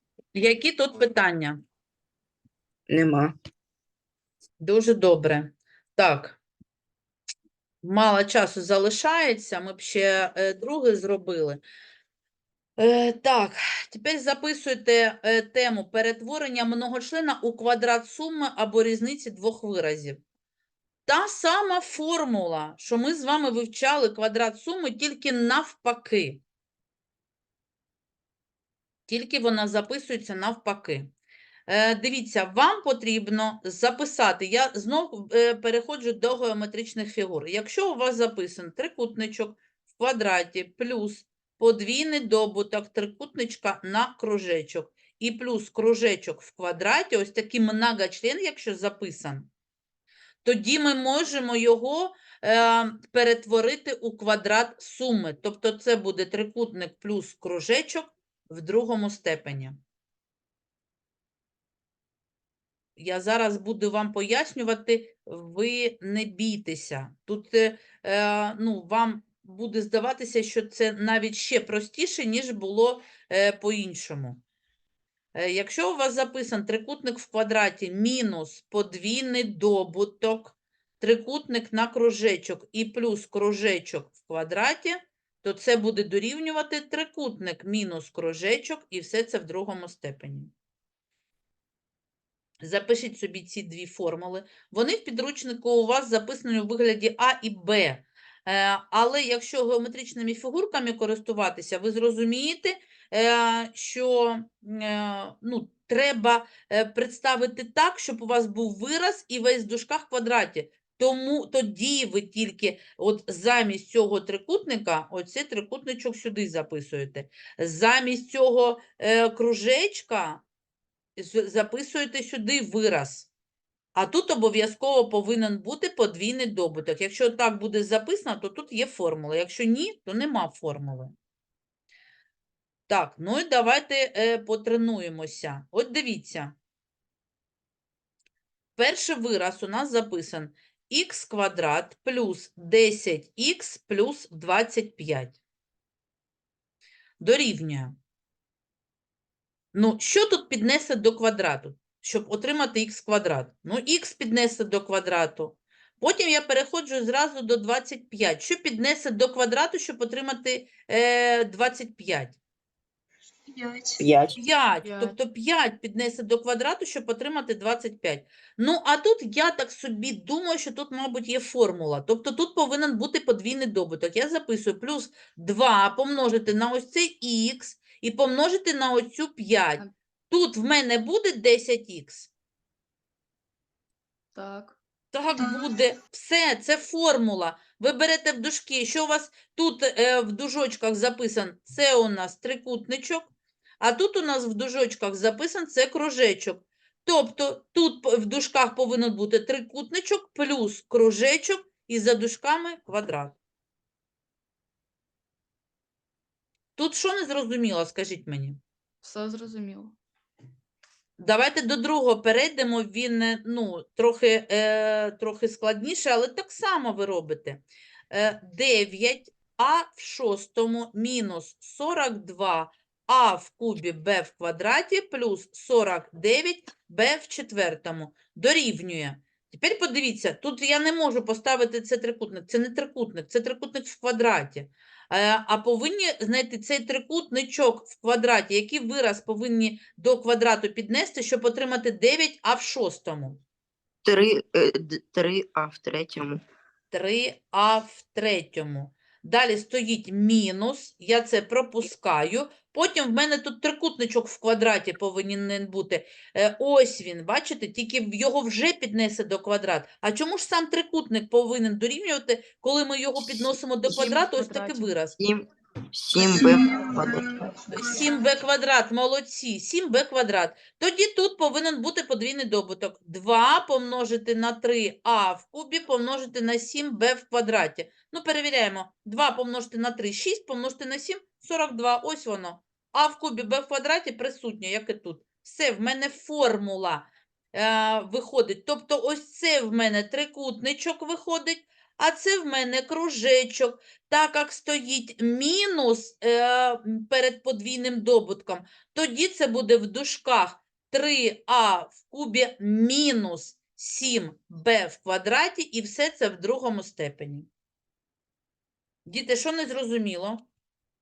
Які тут питання? Нема. Дуже добре. Так. Мало часу залишається, ми б ще е, друге зробили. Е, так, тепер записуйте е, тему перетворення многочлена у квадрат суми або різниці двох виразів. Та сама формула, що ми з вами вивчали квадрат суми, тільки навпаки. Тільки вона записується навпаки. Е, Дивіться, вам потрібно записати. Я знов е, переходжу до геометричних фігур. Якщо у вас записан трикутничок в квадраті плюс подвійний добуток трикутничка на кружечок і плюс кружечок в квадраті, ось такий многочлен, якщо записан, тоді ми можемо його е, перетворити у квадрат суми. Тобто це буде трикутник плюс кружечок в другому степені. Я зараз буду вам пояснювати, ви не бійтеся. Тут е, е, ну, вам буде здаватися, що це навіть ще простіше, ніж було е, по-іншому. Е, якщо у вас записан трикутник в квадраті мінус подвійний добуток, трикутник на кружечок і плюс кружечок в квадраті, то це буде дорівнювати трикутник мінус кружечок і все це в другому степені. Запишіть собі ці дві формули. Вони в підручнику у вас записані у вигляді А і Б. Е, Але якщо геометричними фігурками користуватися, ви зрозумієте, е, що е, ну, треба представити так, щоб у вас був вираз і весь в дужках квадраті. Тому тоді ви тільки от замість цього трикутника, оцей трикутничок сюди записуєте. Замість цього е, кружечка записуєте сюди вираз. А тут обов'язково повинен бути подвійний добуток. Якщо так буде записано, то тут є формула. Якщо ні, то нема формули. Так, ну і давайте е, потренуємося. От дивіться. Перший вираз у нас записан х квадрат плюс 10х плюс 25. Дорівнює. Ну, що тут піднесе до квадрату, щоб отримати х квадрат? Ну, х піднесе до квадрату. Потім я переходжу зразу до 25. Що піднесе до квадрату, щоб отримати е, 25? 5. 5. 5. П'ять. Тобто 5 піднесе до квадрату, щоб отримати 25. Ну, а тут я так собі думаю, що тут, мабуть, є формула. Тобто тут повинен бути подвійний добуток. Я записую плюс 2 помножити на ось цей х і помножити на оцю 5. Тут в мене буде 10х. Так. Так Так. буде. Все, це формула. Ви берете в дужки, що у вас тут е, в дужочках записан, це у нас трикутничок, а тут у нас в дужочках записан це кружечок. Тобто тут в дужках повинен бути трикутничок плюс кружечок і за дужками квадрат. Тут що не зрозуміло, скажіть мені? Все зрозуміло. Давайте до другого перейдемо. Він е, ну, трохи, е, трохи складніше, але так само ви робите. Е, 9 а в шостому мінус 42 а в кубі b в квадраті плюс 49 b в четвертому дорівнює. Тепер подивіться, тут я не можу поставити це трикутник. Це не трикутник, це трикутник в квадраті. Е, А повинні знайти цей трикутничок в квадраті. Який вираз повинні до квадрату піднести, щоб отримати 9 а в шостому? 3, 3 а в третьому. 3а в третьому. Далі стоїть мінус, я це пропускаю. Потім в мене тут трикутничок в квадраті повинен бути. Е, ось він, бачите, тільки в- його вже піднесе до квадрат. А чому ж сам трикутник повинен дорівнювати, коли ми його підносимо до квадрату? Ось такий вираз. 7, 7b квадрат. 7b квадрат, молодці, 7b квадрат. Тоді тут повинен бути подвійний добуток. 2 помножити на 3а в кубі помножити на 7b в квадраті. Ну, перевіряємо. 2 помножити на 3, 6 помножити на 7, 42. Ось воно. А в кубі b в квадраті присутнє, як і тут. Все, в мене формула е, виходить. Тобто ось це в мене трикутничок виходить, а це в мене кружечок так як стоїть мінус е, перед подвійним добутком, тоді це буде в дужках 3а в кубі мінус 7b в квадраті, і все це в другому степені. Діти, що не зрозуміло?